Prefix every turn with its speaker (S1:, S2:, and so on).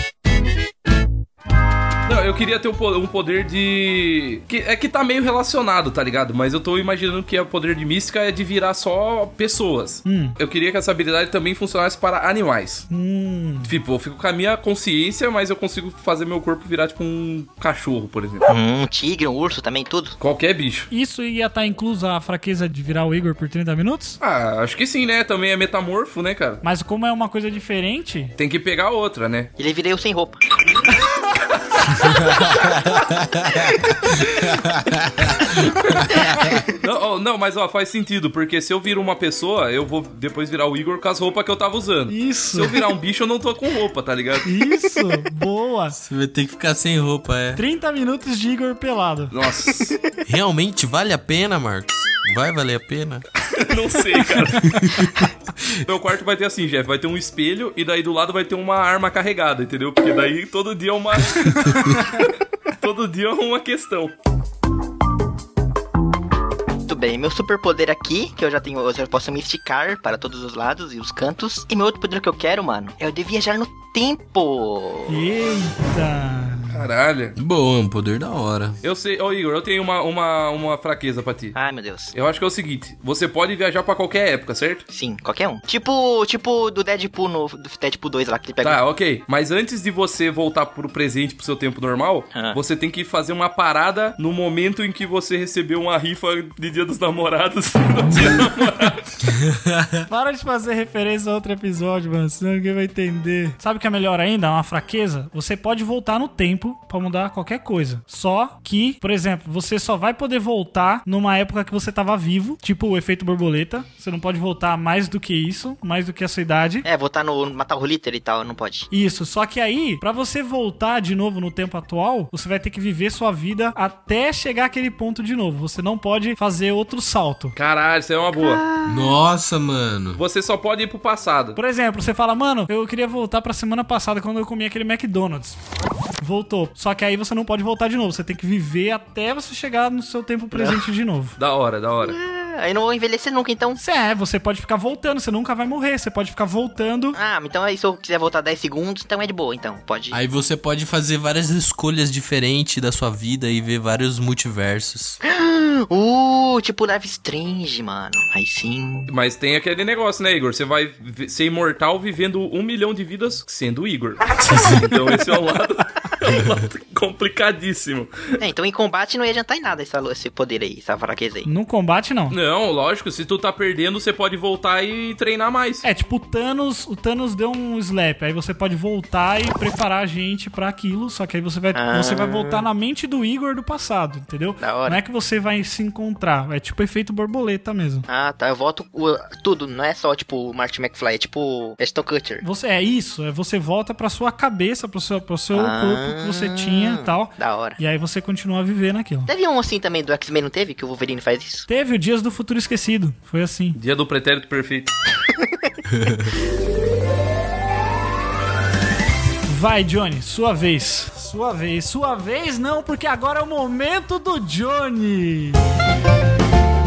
S1: Não, eu queria ter um po- um poder de. que- é que tá meio relacionado, tá ligado? Mas eu tô imaginando que o poder de mística é de virar só pessoas.
S2: Hum.
S1: Eu queria que essa habilidade também funcionasse para animais.
S2: Hum.
S1: Tipo, eu fico com a minha consciência, mas eu consigo fazer meu corpo virar tipo um cachorro, por exemplo.
S3: Um tigre, um urso também, tudo.
S1: Qualquer bicho.
S2: Isso ia estar inclusa a fraqueza de virar o Igor por 30 minutos?
S1: Ah, acho que sim, né? Também é metamorfo, né, cara?
S2: Mas como é uma coisa diferente,
S1: Tem que pegar outra, né?
S3: Ele virei eu sem roupa.
S1: Não, ó, não, mas ó, faz sentido, porque se eu viro uma pessoa, eu vou depois virar o Igor com as roupas que eu tava usando.
S2: Isso.
S1: Se eu virar um bicho, eu não tô com roupa, tá ligado?
S2: Isso, boa.
S4: Você vai ter que ficar sem roupa, é.
S2: 30 minutos de Igor pelado.
S1: Nossa,
S4: Realmente vale a pena, Marcos? Vai valer a pena?
S1: não sei, cara. Meu quarto vai ter assim, Jeff, vai ter um espelho e daí do lado vai ter uma arma carregada, entendeu? Porque daí todo dia é uma. todo dia é uma questão.
S3: Muito bem, meu superpoder aqui, que eu já tenho, eu já posso me esticar para todos os lados e os cantos. E meu outro poder que eu quero, mano, é o de viajar no tempo.
S2: Eita!
S1: Caralho.
S4: Bom, um poder da hora.
S1: Eu sei, ô Igor, eu tenho uma, uma, uma fraqueza pra ti.
S3: Ai, meu Deus.
S1: Eu acho que é o seguinte: você pode viajar pra qualquer época, certo?
S3: Sim, qualquer um. Tipo, tipo do Deadpool no do Deadpool 2 lá que ele pega.
S1: Tá, ok. Mas antes de você voltar pro presente, pro seu tempo normal,
S3: Ah.
S1: você tem que fazer uma parada no momento em que você recebeu uma rifa de Dia dos Namorados. No dia dos namorados.
S2: Para de fazer referência a outro episódio, mano, senão ninguém vai entender. Sabe o que é melhor ainda? Uma fraqueza? Você pode voltar no tempo pra mudar qualquer coisa. Só que, por exemplo, você só vai poder voltar numa época que você tava vivo, tipo o efeito borboleta. Você não pode voltar mais do que isso, mais do que a sua idade.
S3: É, voltar no matar o Litter e tal, não pode.
S2: Isso, só que aí, pra você voltar de novo no tempo atual, você vai ter que viver sua vida até chegar àquele ponto de novo. Você não pode fazer outro salto.
S1: Caralho, isso é uma boa.
S4: Ah. Nossa, mano.
S1: Você só pode ir pro passado.
S2: Por exemplo, você fala, mano, eu queria voltar pra semana passada quando eu comi aquele McDonald's. Voltou. Só que aí você não pode voltar de novo. Você tem que viver até você chegar no seu tempo presente de novo.
S1: Da hora, da hora.
S3: Ah, Aí não vou envelhecer nunca, então.
S2: Você é, você pode ficar voltando, você nunca vai morrer, você pode ficar voltando.
S3: Ah, então aí se eu quiser voltar 10 segundos, então é de boa, então. Pode.
S4: Aí você pode fazer várias escolhas diferentes da sua vida e ver vários multiversos.
S3: Uh, tipo Live Strange, mano. Aí sim.
S1: Mas tem aquele negócio, né, Igor? Você vai vi- ser imortal vivendo um milhão de vidas sendo Igor. então esse é um lado, é um lado complicadíssimo.
S3: É, então em combate não ia adiantar em nada essa, lu- esse poder aí, essa fraqueza aí.
S2: No combate, não.
S1: Não, lógico, se tu tá perdendo, você pode voltar e treinar mais.
S2: É, tipo, o Thanos, o Thanos deu um slap, aí você pode voltar e preparar a gente pra aquilo, só que aí você vai,
S3: Ah.
S2: você vai voltar na mente do Igor do passado, entendeu?
S3: Da hora.
S2: Não é que você vai se encontrar, é tipo efeito borboleta mesmo.
S3: Ah, tá. Eu volto o- tudo, não é só tipo Martin McFly, é tipo Ashton Kutcher.
S2: Você é isso, é você volta pra sua cabeça, pro seu, pro seu
S3: Ah.
S2: corpo que você tinha e tal,
S3: Da hora.
S2: e aí você continua a viver naquilo.
S3: Teve um assim também do X-Men, não teve? Que o Wolverine faz isso?
S2: Teve o Dias do Futuro Esquecido, foi assim.
S1: Dia do pretérito perfeito.
S2: Vai, Johnny, sua vez. Sua vez. Sua vez não, porque agora é o momento do Johnny.